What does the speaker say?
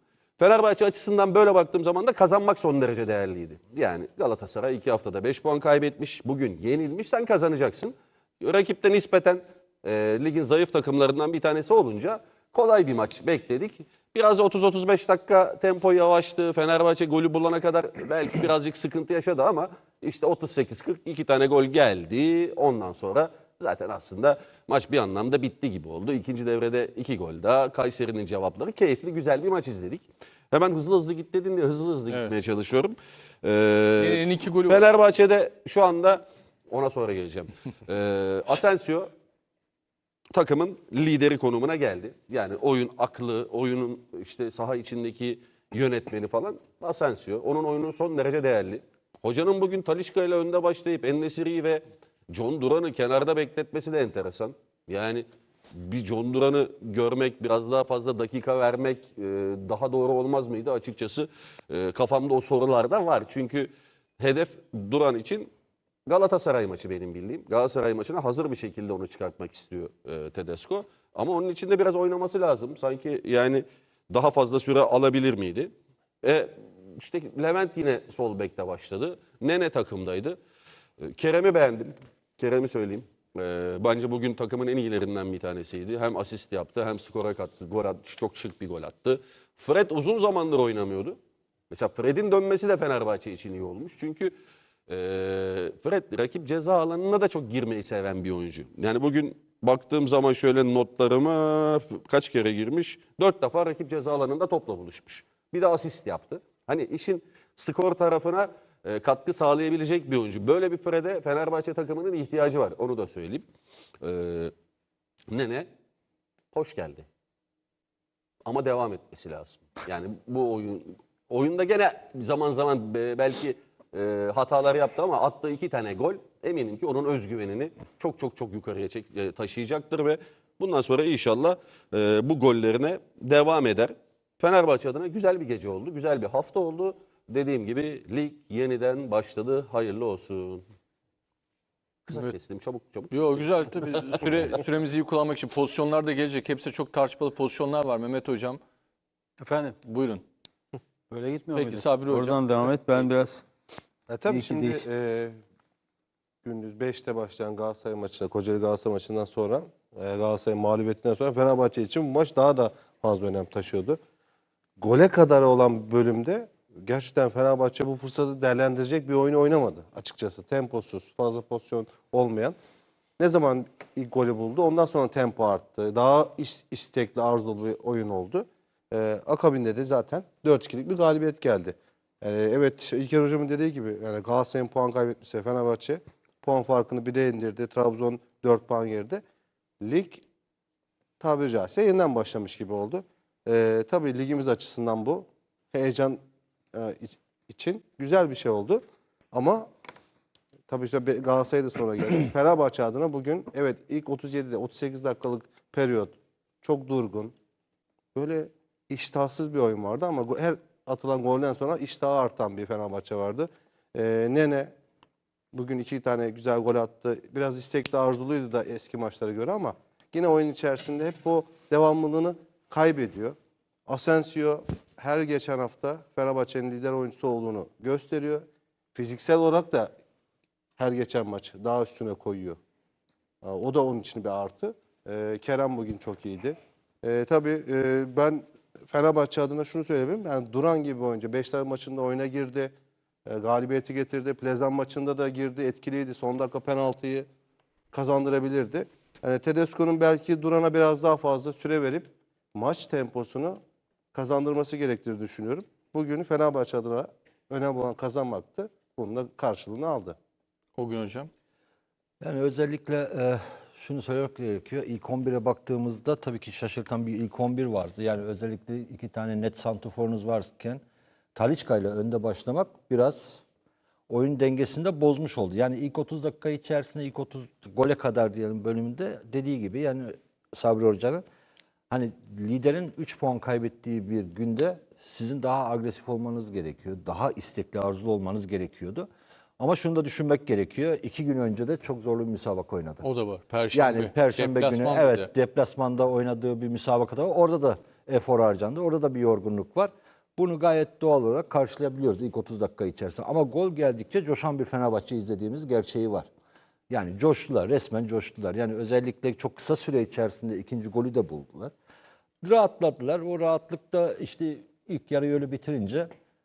Fenerbahçe açısından böyle baktığım zaman da kazanmak son derece değerliydi. Yani Galatasaray 2 haftada 5 puan kaybetmiş. Bugün yenilmiş sen kazanacaksın. Rakipte nispeten e, ligin zayıf takımlarından bir tanesi olunca kolay bir maç bekledik. Biraz 30-35 dakika tempo yavaştı. Fenerbahçe golü bulana kadar belki birazcık sıkıntı yaşadı ama işte 38-40 iki tane gol geldi. Ondan sonra zaten aslında maç bir anlamda bitti gibi oldu. İkinci devrede iki gol daha. Kayseri'nin cevapları keyifli güzel bir maç izledik. Hemen hızlı hızlı git dedin de hızlı hızlı Evet. gitmeye çalışıyorum. Ee, iki golü var. Fenerbahçe'de şu anda ona sonra geleceğim. Ee, Asensio takımın lideri konumuna geldi. Yani oyun aklı, oyunun işte saha içindeki yönetmeni falan Asensio. Onun oyunu son derece değerli. Hocanın bugün Talişka ile önde başlayıp Ennesiri'yi ve John Duran'ı kenarda bekletmesi de enteresan. Yani bir John Duran'ı görmek, biraz daha fazla dakika vermek e, daha doğru olmaz mıydı açıkçası? E, Kafamda o sorular da var. Çünkü hedef Duran için Galatasaray maçı benim bildiğim. Galatasaray maçına hazır bir şekilde onu çıkartmak istiyor e, Tedesco. Ama onun için de biraz oynaması lazım. Sanki yani daha fazla süre alabilir miydi? E, işte Levent yine sol bekte başladı. Nene takımdaydı. E, Kerem'i beğendim. Kerem'i söyleyeyim. E, bence bugün takımın en iyilerinden bir tanesiydi. Hem asist yaptı hem skora kattı. Gol attı. Çok şık bir gol attı. Fred uzun zamandır oynamıyordu. Mesela Fred'in dönmesi de Fenerbahçe için iyi olmuş. Çünkü e, Fred rakip ceza alanına da çok girmeyi seven bir oyuncu. Yani bugün baktığım zaman şöyle notlarıma kaç kere girmiş? Dört defa rakip ceza alanında topla buluşmuş. Bir de asist yaptı. Hani işin skor tarafına e, katkı sağlayabilecek bir oyuncu. Böyle bir Fred'e Fenerbahçe takımının ihtiyacı var. Onu da söyleyeyim. E, Nene hoş geldi. Ama devam etmesi lazım. Yani bu oyun oyunda gene zaman zaman be- belki e, hatalar yaptı ama attığı iki tane gol eminim ki onun özgüvenini çok çok çok yukarıya çek, e, taşıyacaktır ve bundan sonra inşallah e, bu gollerine devam eder. Fenerbahçe adına güzel bir gece oldu, güzel bir hafta oldu. Dediğim gibi lig yeniden başladı. Hayırlı olsun. Kısa Evet. kestim çabuk çabuk. Yo güzel tabii süre, süremizi iyi kullanmak için pozisyonlar da gelecek. Hepsi çok tartışmalı pozisyonlar var Mehmet Hocam. Efendim Buyurun. böyle gitmiyor Peki, muydu? Sabri Hocam. Oradan devam et ben biraz E tabii İyi şimdi değil. e, gündüz 5'te başlayan Galatasaray maçına, Kocaeli Galatasaray maçından sonra e, Galatasaray mağlubiyetinden sonra Fenerbahçe için bu maç daha da fazla önem taşıyordu. Gole kadar olan bölümde gerçekten Fenerbahçe bu fırsatı değerlendirecek bir oyunu oynamadı açıkçası. Temposuz, fazla pozisyon olmayan. Ne zaman ilk golü buldu ondan sonra tempo arttı. Daha is- istekli, arzulu bir oyun oldu. Ee, akabinde de zaten 4-2'lik bir galibiyet geldi. Yani evet İlker Hocam'ın dediği gibi yani Galatasaray'ın puan kaybetmesi Fenerbahçe puan farkını 1'e indirdi. Trabzon 4 puan geride. Lig tabiri caizse yeniden başlamış gibi oldu. Ee, tabii ligimiz açısından bu heyecan e, iç- için güzel bir şey oldu. Ama tabii işte Galatasaray da sonra geldi. Fenerbahçe adına bugün evet ilk 37'de 38 dakikalık periyot çok durgun. Böyle iştahsız bir oyun vardı ama her atılan golden sonra iştahı artan bir Fenerbahçe vardı. Ee, Nene bugün iki tane güzel gol attı. Biraz istekli arzuluydu da eski maçlara göre ama yine oyun içerisinde hep bu devamlılığını kaybediyor. Asensio her geçen hafta Fenerbahçe'nin lider oyuncusu olduğunu gösteriyor. Fiziksel olarak da her geçen maç daha üstüne koyuyor. O da onun için bir artı. Ee, Kerem bugün çok iyiydi. Ee, tabii e, ben Fenerbahçe adına şunu söyleyebilirim. Yani Duran gibi oyuncu. Beşiktaş maçında oyuna girdi. E, galibiyeti getirdi. Plezan maçında da girdi. Etkiliydi. Son dakika penaltıyı kazandırabilirdi. Yani Tedesco'nun belki Duran'a biraz daha fazla süre verip maç temposunu kazandırması gerektiğini düşünüyorum. Bugün Fenerbahçe adına önemli olan kazanmaktı. Bunun da karşılığını aldı. O gün hocam. Yani özellikle e, şunu söylemek gerekiyor. İlk 11'e baktığımızda tabii ki şaşırtan bir ilk 11 vardı. Yani özellikle iki tane net santroforunuz varken Talisca ile önde başlamak biraz oyun dengesini de bozmuş oldu. Yani ilk 30 dakika içerisinde ilk 30 gole kadar diyelim bölümünde dediği gibi yani Sabri Hoca'nın hani liderin 3 puan kaybettiği bir günde sizin daha agresif olmanız gerekiyor. Daha istekli, arzulu olmanız gerekiyordu. Ama şunu da düşünmek gerekiyor. İki gün önce de çok zorlu bir müsabaka oynadı. O da var. Perşembe. Yani Perşembe günü Deplasman bir evet de. deplasmanda oynadığı bir müsabakada var. Orada da efor harcandı. Orada da bir yorgunluk var. Bunu gayet doğal olarak karşılayabiliyoruz ilk 30 dakika içerisinde. Ama gol geldikçe coşan bir Fenerbahçe izlediğimiz gerçeği var. Yani coştular, resmen coştular. Yani özellikle çok kısa süre içerisinde ikinci golü de buldular. Rahatladılar. O rahatlıkta işte ilk yarıyı öyle bitirince